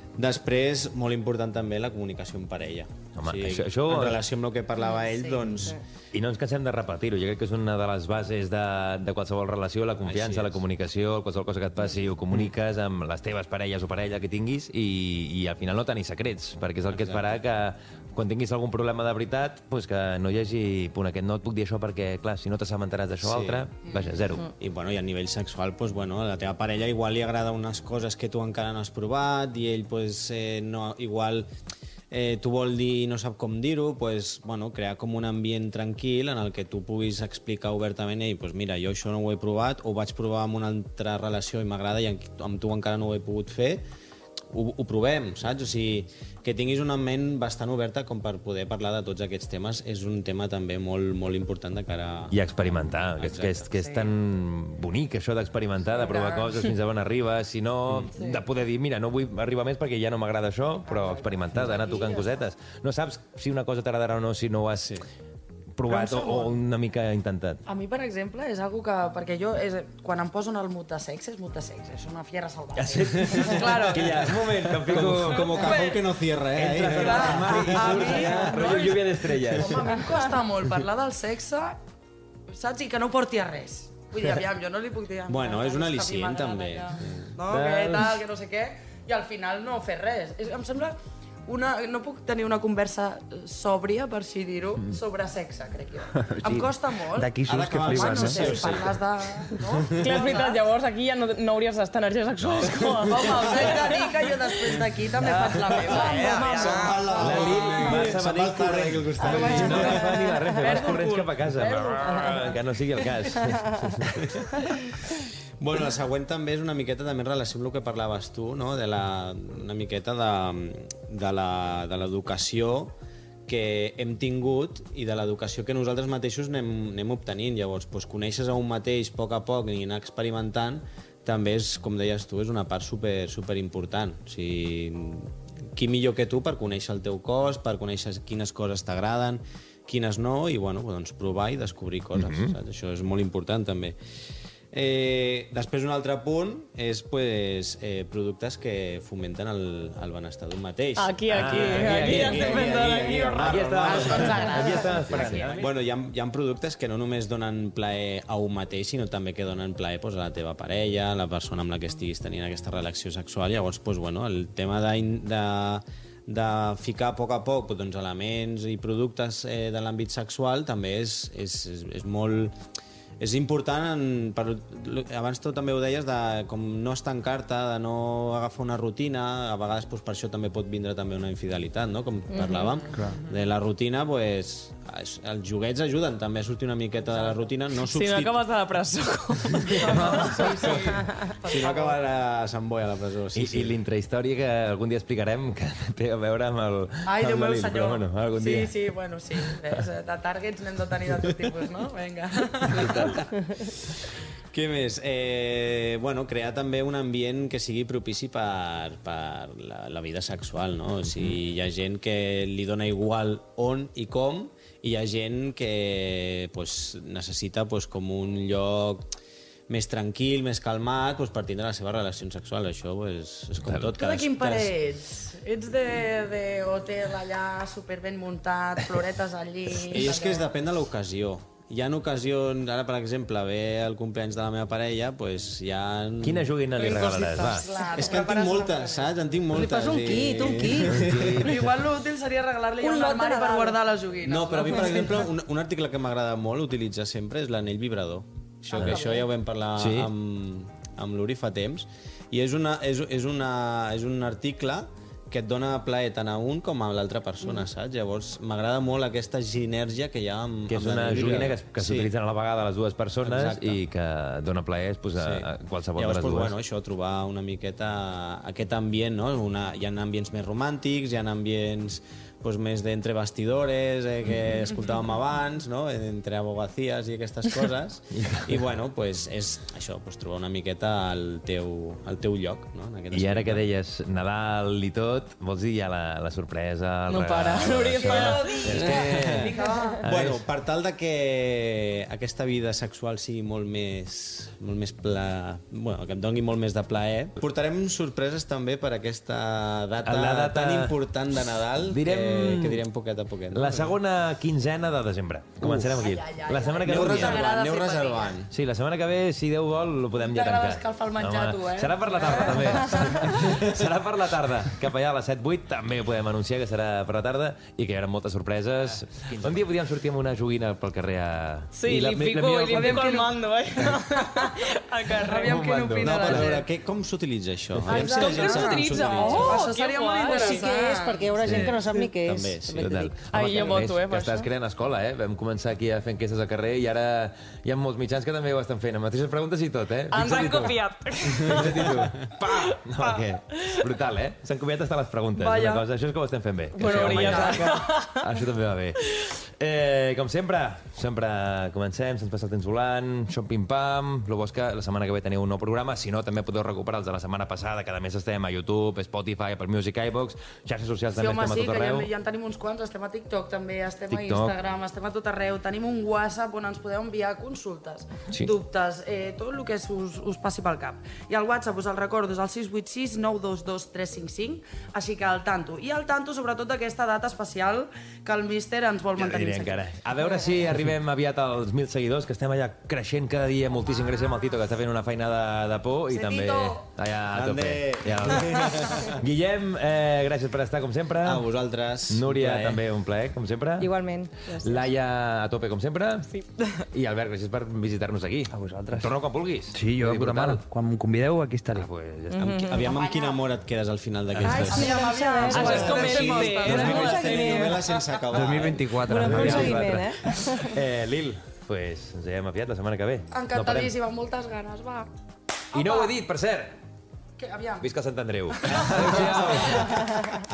Després, molt important també la comunicació en parella. Home, això- això- En relació amb el que parlava ell, doncs... I no ens cansem de repetir-ho. Jo crec que és una de les bases de, de qualsevol relació, la confiança, la comunicació, qualsevol cosa que et passi ho comuniques amb les teves parelles o parella que tinguis i, i al final no tenir secrets, perquè és el que et farà que quan tinguis algun problema de veritat, pues que no hi hagi punt aquest, no et puc dir això perquè, clar, si no t'assabentaràs d'això Sí. altre, vaja, zero. I, bueno, I a nivell sexual, doncs, bueno, a la teva parella igual li agrada unes coses que tu encara no has provat i ell pues, eh, no, igual eh, tu vol dir i no sap com dir-ho, pues, bueno, crear com un ambient tranquil en el que tu puguis explicar obertament ei, pues mira, jo això no ho he provat, ho vaig provar amb una altra relació i m'agrada i amb tu encara no ho he pogut fer, ho, ho provem, saps? O sigui, que tinguis una ment bastant oberta com per poder parlar de tots aquests temes és un tema també molt, molt important de cara a... I experimentar, que, és- que, és, que és tan bonic això d'experimentar, de provar coses fins a on arribes, si no, Sí. de poder dir, mira, no vull arribar més perquè ja no m'agrada això, però experimentar, d'anar tocant cosetes. No saps si una cosa t'agradarà o no si no ho has provat o, o una mica intentat. A mi, per exemple, és algo que... Perquè jo, és, quan em poso en el mut de sexe, és mut de sexe, és una fiera salvatge. Ah, sí? claro. Que ja, un moment, que em fico... Como, como cajón que no cierra, eh? Entres Ahí, per l'armari i A surts mi- allà, rotllo lluvia d'estrelles. Home, a mi em costa molt parlar del sexe, saps? I que no porti a res. Vull dir, aviam, jo no li puc dir... Bueno, és un "Mira, que a mi al·licient, també. que- No, que tal, que no sé què, i al final no fer res. És, em sembla una, no puc tenir una conversa eh, sòbria, per així dir-ho, sobre sexe, crec jo. Em costa molt. D'aquí surts que flipes, no eh? sé, si parles de... No? Clar, és veritat, llavors aquí ja no, no hauries d'estar energia sexual. No. Home, us he de dir que jo després d'aquí també faig la meva, eh? Lili va al Zarra aquí al costat. No agafa ni la Renfe, vas corrents cap a casa. Que no sigui el cas. Bueno, la següent també és una miqueta també en relació amb el que parlaves tu, no? de la, una miqueta de, de l'educació que hem tingut i de l'educació que nosaltres mateixos anem, anem obtenint. Llavors, doncs, conèixer a un mateix a poc a poc i anar experimentant també és, com deies tu, és una part super, super important. O sigui, qui millor que tu per conèixer el teu cos, per conèixer quines coses t'agraden, quines no, i bueno, doncs provar i descobrir coses. Mm -hmm. saps? Això és molt important també. Eh, després un altre punt és pues, eh, productes que fomenten el, el benestar d'un mateix. Aquí, aquí, Ah, aquí, aquí. Aquí aquí està esperant. Sí. Bueno, hi ha, hi ha productes que no només donen plaer a un mateix, sinó també que donen plaer pues, a la teva parella, a la persona amb la que estiguis tenint aquesta relació sexual. Llavors, pues, bueno, el tema de, de, de ficar a poc a poc doncs, elements i productes eh, de l'àmbit sexual també és, és, és, és molt és important, en, per, abans tu també ho deies, de com no estancar-te, de no agafar una rutina, a vegades doncs, per això també pot vindre també una infidelitat, no? com Mhm. parlàvem. Clar. De la rutina, pues, es- els joguets ajuden també a sortir una miqueta de la rutina, no Si no acabes de la presó. si no acabarà a Sant Boi a la presó. Sí, I, sí. i l'intrahistòria que algun dia explicarem que té a veure amb el... Ai, Déu meu senyor. Bueno, algun sí, dia. sí, bueno, sí. Ves, de targets n'hem de tenir de tot tipus, no? Vinga. Què més? Eh, bueno, crear també un ambient que sigui propici per, per la, la vida sexual, no? O sigui, hi ha gent que li dona igual on i com, i hi ha gent que pues, necessita pues, com un lloc més tranquil, més calmat, pues, per tindre les seves relacions sexuals. Això pues, és com tot. Tu de quin pare ets? Ets de, de hotel allà, super ben muntat, floretes al llit... I és que es depèn de l'ocasió. Hi ha ocasions, ara per exemple, ve el compleanys de la meva parella, pues hi ha... Quina joguina li regalaràs? Va. Clar, És que en tinc moltes, saps? En tinc moltes. fas un i- kit, un kit. Però igual l'útil seria regalar-li Un un, armari per guardar les joguines. No, però a mi, per exemple, un, un article que m'agrada molt utilitzar sempre és l'anell vibrador. Això, Ah, que que això ja ho vam parlar Sí. amb, amb l'Uri fa temps. I és, una, és, és, una, és un article que et dona plaer tant a un com a l'altra persona, saps? Llavors, m'agrada molt aquesta sinergia que hi ha amb, Que és amb una joguina que, que s'utilitzen a la vegada les dues persones Exacte. i que dona plaer pues, a, a qualsevol Llavors, de les doncs, dues. bueno, això, trobar una miqueta aquest ambient, no? Una, hi ha ambients més romàntics, hi ha ambients pues, més d'entre bastidores, eh, que escoltàvem abans, no? entre abogacías i aquestes coses. I, bueno, pues, és això, pues, trobar una miqueta al teu, al teu lloc. No? En I ara que aspecte. deies Nadal i tot, vols dir ja la, la sorpresa, el No regal... para, Núria, això? para. És que... Bueno, per tal de que aquesta vida sexual sigui molt més, molt més pla... bueno, que em doni molt més de plaer, portarem sorpreses també per aquesta data, La data- tan important de Nadal. Direm que direm poquet a poquet. La segona quinzena de desembre. Començarem aquí. Ai, ai, ai, la setmana que Aneu ve... reservant, aneu reservant. Sí, la setmana que ve, si Déu vol, ho podem ja T'agrada tancar. escalfar el menjar, tu, eh? Serà per la tarda, també. serà per la tarda. Cap allà a les 7-8 també ho podem anunciar que serà per la tarda i que hi haurà moltes sorpreses. Un dia podríem sortir amb una joguina pel carrer a... Sí, I la- li la fico, millor- li fico el mando, eh? Al carrer. Aviam què n'opina No, la gent. veure, què, com s'utilitza això? Aviam si Com la que gent sap com s'utilitza? Oh, Això que seria molt. Però sí interessant. que és, perquè hi haurà gent que no sap ni què és. També, sí, també. Ai, Home, jo que voto, més, eh, per que estàs això. creant escola, eh? Vam començar aquí a fent questes al carrer i ara hi ha molts mitjans que també ho estan fent. Amb mateixes preguntes i tot, eh? Ens han copiat. Fixa't-hi tu. Pa! No, què? Brutal, eh? S'han copiat hasta les preguntes. Vaja. Una cosa. Això és que ho estem fent bé. Que Bueno, això. Això també va bé. Eh, com sempre, sempre comencem, se'ns passa el temps volant, som pim-pam, el bo que la setmana que ve teniu un nou programa, si no, també podeu recuperar els de la setmana passada, cada mes estem a YouTube, Spotify, Apple Music, iVox, xarxes socials Sí, també home, estem sí, a tot que ja, arreu. Ja en tenim uns quants. Estem a TikTok també, estem TikTok. a Instagram, estem a tot arreu. Tenim un WhatsApp on ens podeu enviar consultes, Sí. dubtes, eh, tot el que us, us passi pel cap. I el WhatsApp, us el recordo, és el 686 922 355, així que al tanto. I al tanto, sobretot, d'aquesta data especial que el míster ens vol Ja mantenir. diré encara. A veure si arribem aviat als 1.000 seguidors, que estem allà creixent cada dia moltíssim. Gràcies amb el Tito, que està fent una feina de, de por, i Sí, també Tito. allà a tope. Ja. Guillem, eh, gràcies per estar, com sempre. A vosaltres. Núria, Un plaer. també un plaer, com sempre. Igualment. Gràcies. Laia, a tope, com sempre. Sí. I Albert, gràcies per visitar-nos aquí. A vosaltres. Torna quan vulguis. Sí, jo puta brutal. mare. Quan em convideu, aquí estaré. Ah, pues ja està. Amb, qui- aviam amb quin amor et quedes al final d'aquestes. Ai, sí, sense acabar. 2024. Volem fer un aviam. seguiment, eh? Eh, Lil, pues ens veiem aviat la setmana que ve. Encantadíssima, amb moltes ganes, va. No I no ho he dit, per cert. Que, aviam. Visca Sant Andreu.